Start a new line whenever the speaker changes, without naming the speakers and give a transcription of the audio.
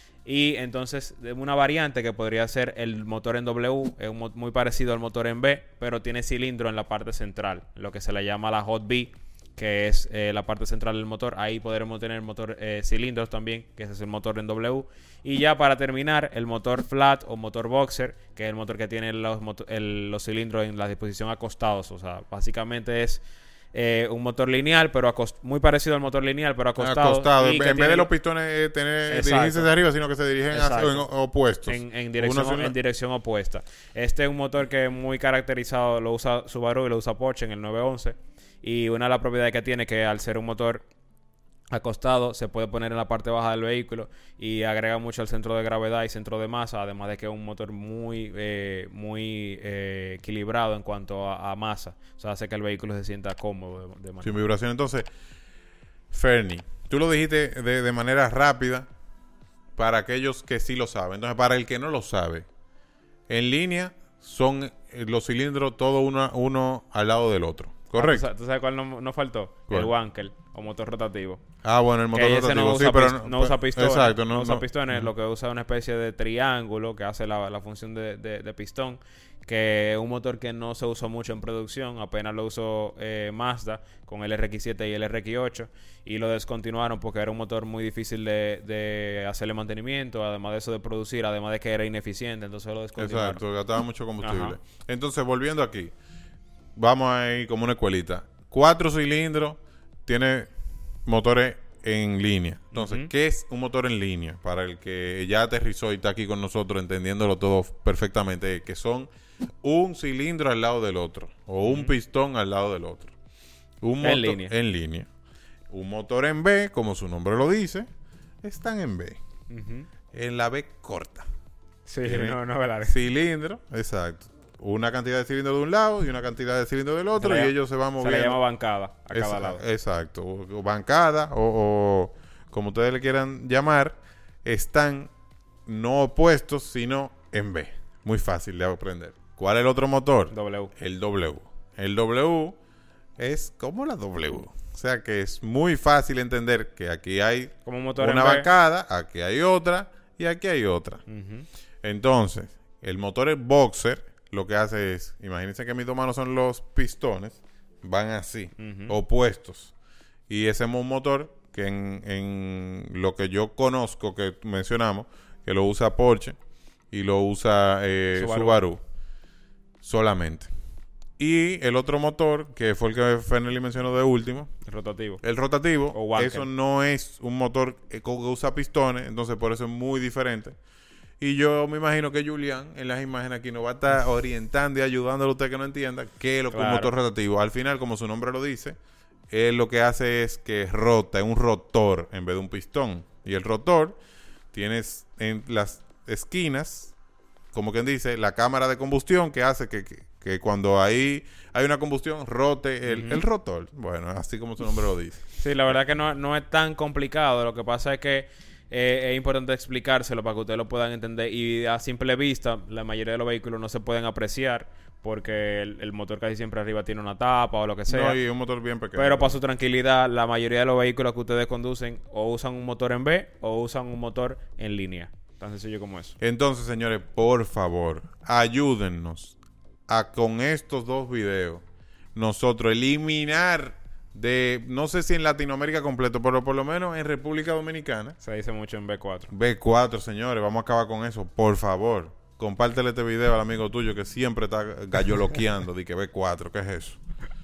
Y entonces, una variante que podría ser el motor en W, es muy parecido al motor en B, pero tiene cilindro en la parte central, lo que se le llama la Hot B, que es eh, la parte central del motor. Ahí podremos tener motor eh, cilindros también, que es el motor en W. Y ya para terminar, el motor flat o motor boxer, que es el motor que tiene los cilindros en la disposición acostados. O sea, básicamente es eh, un motor lineal, pero muy parecido al motor lineal, pero acostado.
En vez de los pistones eh, tener,
Exacto.
dirigirse hacia arriba, sino que se dirigen hacia, en opuestos.
en, en dirección, en dirección opuesta. Este es un motor que es muy caracterizado, lo usa Subaru y lo usa Porsche en el 911. Y una de las propiedades que tiene que al ser un motor acostado se puede poner en la parte baja del vehículo y agrega mucho al centro de gravedad y centro de masa, además de que es un motor muy eh, muy eh, equilibrado en cuanto a, a masa, o sea, hace que el vehículo se sienta cómodo de, de manera-
Sin vibración. Entonces, Fernie, tú lo dijiste de, de manera rápida para aquellos que sí lo saben. Entonces, para el que no lo sabe, en línea son eh, los cilindros todo uno, uno al lado del otro.
Ah, ¿tú
Correcto.
¿Tú sabes cuál no, no faltó?
¿Cuál?
El wankel o motor rotativo.
Ah, bueno, el motor rotativo.
no
sí,
usa,
pero
pis- no usa pistones.
Exacto,
no,
no,
usa
no-
pistones, lo que usa es una especie de triángulo que hace la, la función de, de- de pistón. Que es un motor que no se usó mucho en producción, apenas lo usó eh, Mazda con el RX7 y el RX8 y lo descontinuaron porque era un motor muy difícil de, de hacerle mantenimiento, además de eso de producir, además de que era ineficiente, entonces lo descontinuaron.
Exacto, gastaba mucho combustible.
Ajá.
Entonces, volviendo aquí, vamos a ir como una escuelita. Cuatro cilindros, tiene motores en línea. Entonces. ¿qué es un motor en línea? Para el que ya aterrizó y está aquí con nosotros entendiéndolo todo perfectamente, que son un cilindro al lado del otro o un pistón al lado del otro. Un
En
motor-
línea.
En línea. Un motor en B, como su nombre lo dice, están en B. En la B corta.
Sí,
Tiene
no, no.
Cilindro, exacto. Una cantidad de cilindros de un lado y una cantidad de cilindros del otro
Se le
y ellos se van
Se
moviendo.
le llama bancada a cada
Esa-
lado.
Exacto. O, o bancada o, o como ustedes le quieran llamar, están no opuestos, sino en B. Muy fácil de aprender. ¿Cuál es el otro motor?
W.
El W. El W es como la W. O sea que es muy fácil entender que aquí hay
Como un motor
una bancada, aquí hay otra y aquí hay otra. Entonces, el motor es boxer, lo que hace es, imagínense que mis dos manos son los pistones, van así, opuestos. Y ese es un motor que en, en lo que yo conozco, que mencionamos, que lo usa Porsche y lo usa eh,
Subaru.
Subaru. solamente. Y el otro motor, que fue el que Fernelli mencionó de último,
Rotativo.
el rotativo,
O Wankel.
eso no es un motor eh, que usa pistones, entonces por eso es muy diferente. Y yo me imagino que Julián en las imágenes aquí nos va a estar orientando y ayudándole a usted que no entienda qué es lo que es un
Claro.
motor rotativo. Al final, como su nombre lo dice, él lo que hace es que rota, es un rotor en vez de un pistón. Y el rotor tienes en las esquinas, como quien dice, la cámara de combustión que hace que, que- que cuando ahí hay una combustión rote el, el rotor. Bueno, así como su nombre lo dice.
Sí, la verdad que no, no es tan complicado. Lo que pasa es que eh, es importante explicárselo para que ustedes lo puedan entender. Y a simple vista, la mayoría de los vehículos no se pueden apreciar porque el, el motor casi siempre arriba tiene una tapa o lo que sea.
No, y un motor bien pequeño.
Pero para su tranquilidad, la mayoría de los vehículos que ustedes conducen o usan un motor en B o usan un motor en línea. Tan sencillo como eso.
Entonces, señores, por favor, ayúdennos a con estos dos videos nosotros eliminar de, no sé si en Latinoamérica completo, pero por lo menos en República Dominicana,
Se dice mucho en B4.
B4, señores, vamos a acabar con eso, por favor. Compártele este video al amigo tuyo que siempre está galloloqueando de que B4, ¿qué es eso?